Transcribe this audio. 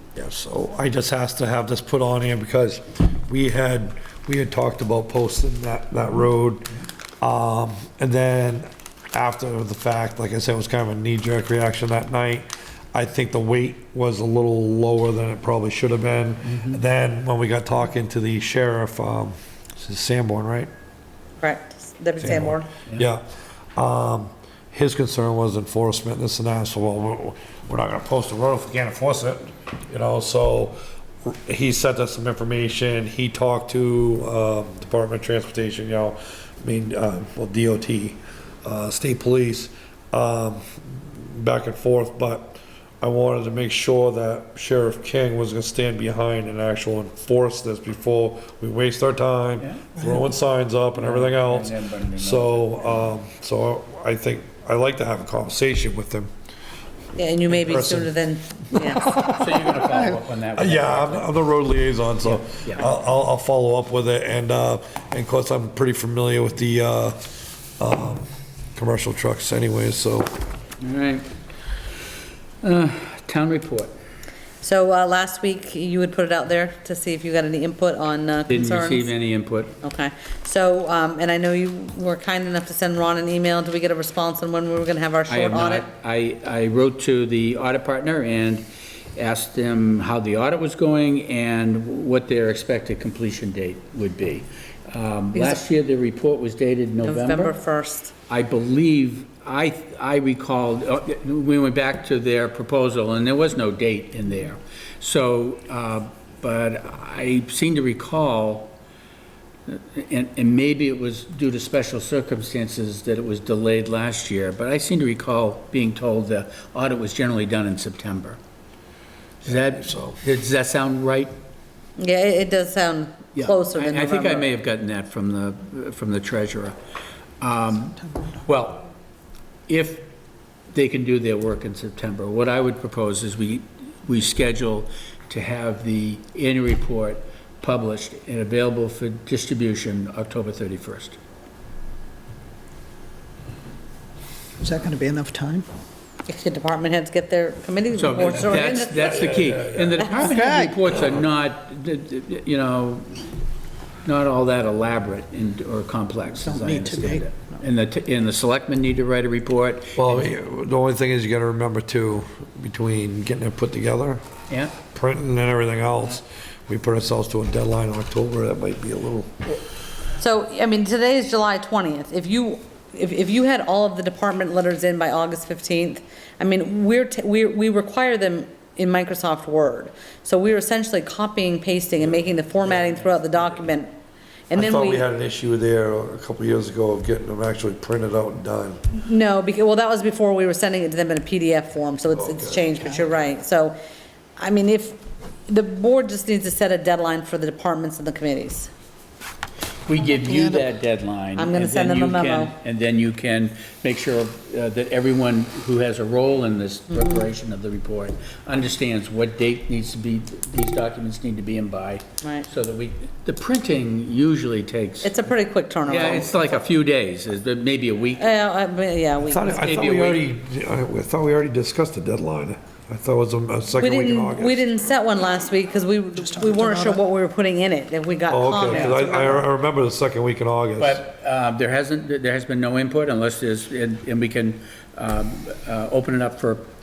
Yeah, so I just asked to have this put on here because we had, we had talked about posting that, that road. Um, and then after the fact, like I said, it was kind of a knee-jerk reaction that night. I think the weight was a little lower than it probably should have been. Then when we got talking to the sheriff, um, this is Sanborn, right? Correct, Deputy Sanborn? Yeah. Um, his concern was enforcement, this and that, so, well, we're- we're not gonna post a road if we can't enforce it, you know, so he sent us some information, he talked to, um, Department of Transportation, you know, I mean, uh, well, DOT, uh, state police, um, back and forth, but I wanted to make sure that Sheriff King was gonna stand behind and actually enforce this before we waste our time throwing signs up and everything else. And then burning So, um, so I think, I like to have a conversation with them. Yeah, And you may In be person. sooner than, yeah. So you're gonna follow up on that? Uh, one? Yeah, I'm, I'm the road liaison, so Yeah, yeah. I'll, I'll, I'll follow up with it, and, uh, and of course, I'm pretty familiar with the, uh, um, commercial trucks anyway, so. All right. Uh, Town report. So uh, last week, you would put it out there to see if you got any input on uh, concerns? Didn't receive any input. Okay, so, um, and I know you were kind enough to send Ron an email. Did we get a response on when we were gonna have our I short have audit? not. I, I wrote to the audit partner and asked them how the audit was going and what their expected completion date would be. Um, Because- Last year, the report was dated November first. I believe, I, I recalled, uh, we went back to their proposal, and there was no date in there. So, uh, but I seem to recall, uh, and, and maybe it was due to special circumstances that it was delayed last year, but I seem to recall being told the audit was generally done in September. Does that, so. does that sound right? Yeah, it, it does sound Yeah. closer than I- November. I think I may have gotten that from the, from the treasurer. Um, Well, if they can do their work in September, what I would propose is we, we schedule to have the annual report published and available for distribution October 31st. Is that going to be enough time? If the department heads get their committee So reports or that's, that's the key. And the department head reports are not, you know, not all that elaborate and, or complex, as Don't I need to be. understand it. And the, t- and the selectmen need to write a report, Well, the only thing is you gotta remember too, between getting it put together, yeah? printing and everything else, we put ourselves to a deadline in October, that might be a little. So, I mean, today is July 20th. If you, if, if you had all of the department letters in by August 15th, I mean, we're, t- we, we require them in Microsoft Word. So we're essentially copying, pasting, and making the formatting throughout the document. And I then thought we had an issue there a couple years ago of getting them actually printed out and done. No, because, well, that was before we were sending it to them in a PDF form, so it's, it's Okay. changed, but you're right. So, I mean, if, the board just needs to set a deadline for the departments and the committees. We give you at it. that deadline. I'm gonna and then send them a you can- memo. And then you can make sure uh, that everyone who has a role in this Mm-hmm. preparation of the report understands what date needs to be, these documents need to be in by. Right. So that we, the printing usually takes, It's a pretty quick turnaround. yeah, it's like a few days, is it maybe a week. Yeah, I mean, yeah, I we. thought, I Maybe thought a we week. already, I thought we already discussed the deadline. I thought it was a- a We second week in didn't, we August. didn't set one last week because we, we weren't sure what we were putting in it, if we got Oh, okay, 'cause comments. I, I remember the second week in August. But uh, there hasn't, there has been no input unless there's, and and we can um, uh, open it up for,